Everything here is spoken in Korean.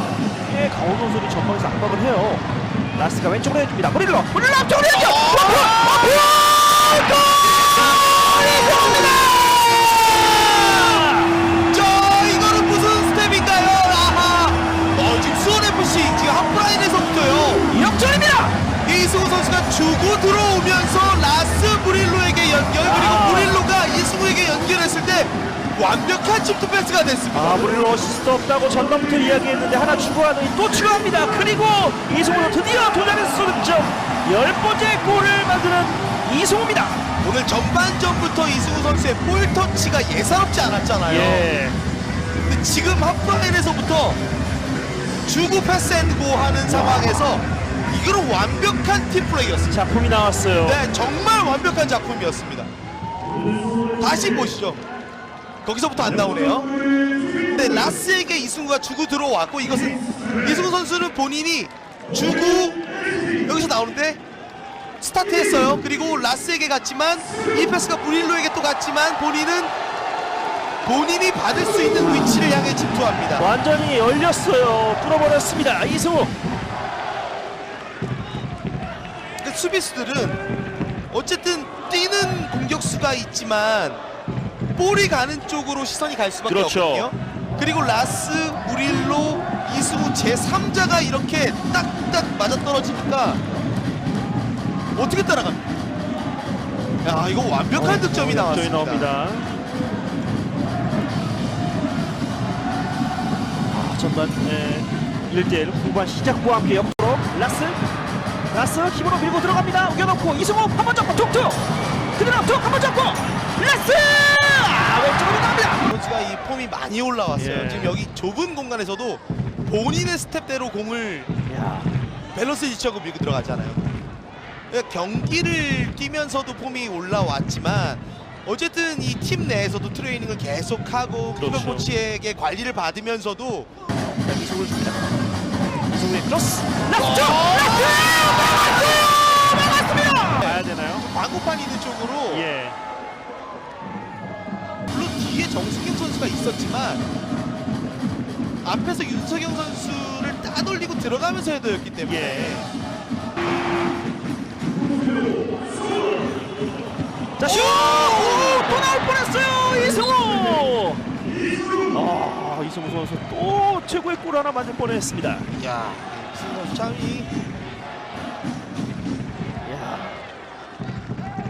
예, 강원 선수들이 전방에서 압박을 해요. 라스가 왼쪽으로 해줍니다. 무릴로, 무릴로 앞쪽으로 해줘. 자 이거는 무슨 스텝인가요? 아하. 어 지금 수원 FC 지금 하프라인에서부터요. 역전입니다. 이승우 선수가 주고 들어오면서 라스 무릴로에게 연결 그 완벽한 침투 패스가 됐습니다. 아, 무릴로 어시스트 없다고 전반부터 이야기했는데 하나 추가하더니 또 추가합니다. 그리고 이승우는 드디어 도전했어 득점. 열 번째 골을 만드는 이승우입니다. 오늘 전반전부터 이승우 선수의 볼 터치가 예사롭지 않았잖아요. 예. 근데 지금 하프라인에서부터 주고 패스앤고 하는 상황에서 이거는 완벽한 팀 플레이였습니다. 작품이 나왔어요. 네, 정말 완벽한 작품이었습니다. 다시 보시죠. 거기서부터 안 나오네요. 근데 라스에게 이승우가 주고 들어왔고 이것은 이승우 선수는 본인이 주고 여기서 나오는데 스타트했어요. 그리고 라스에게 갔지만 이 패스가 브릴로에게 또 갔지만 본인은 본인이 받을 수 있는 위치를 향해 침투합니다. 완전히 열렸어요. 뚫어버렸습니다. 이승우. 그 수비수들은 어쨌든 뛰는 공격수가 있지만 볼이 가는 쪽으로 시선이 갈 수밖에 그렇죠. 없거든요. 그리고 라스, 무릴로, 이승우 제 3자가 이렇게 딱딱 맞아 떨어지니까 어떻게 따라갑니까? 야 이거 완벽한 득점이 득점이 나왔습니다. 나옵니다. 아, 전반 예, 1대1 후반 시작과 함께 옆으로 라스 라스 힘으로 밀고 들어갑니다. 우겨놓고 이승우 한 번 잡고 툭툭 그대로 툭 한 번 잡고 라스 아, 왼쪽으로 갑니다. 선수가 이 폼이 많이 올라왔어요. 예. 지금 여기 좁은 공간에서도 본인의 스텝대로 공을 야, 밸런스 유지하고 밀고 들어가잖아요. 그러니까 경기를 뛰면서도 폼이 올라왔지만 어쨌든 이 팀 내에서도 트레이닝을 계속하고. 후배 코치에게 관리를 받으면서도 자, 이승우를 줍니다. 이승우의 크로스 라스 라 선수가 있었지만 앞에서 윤석영 선수를 따돌리고 들어가면서 헤더였기 때문에 예. 자, 슛! 오, 또 나올 뻔했어요, 이승우! 아, 이승우 선수 또 최고의 골 하나 만들 뻔했습니다. 야승 선수 참이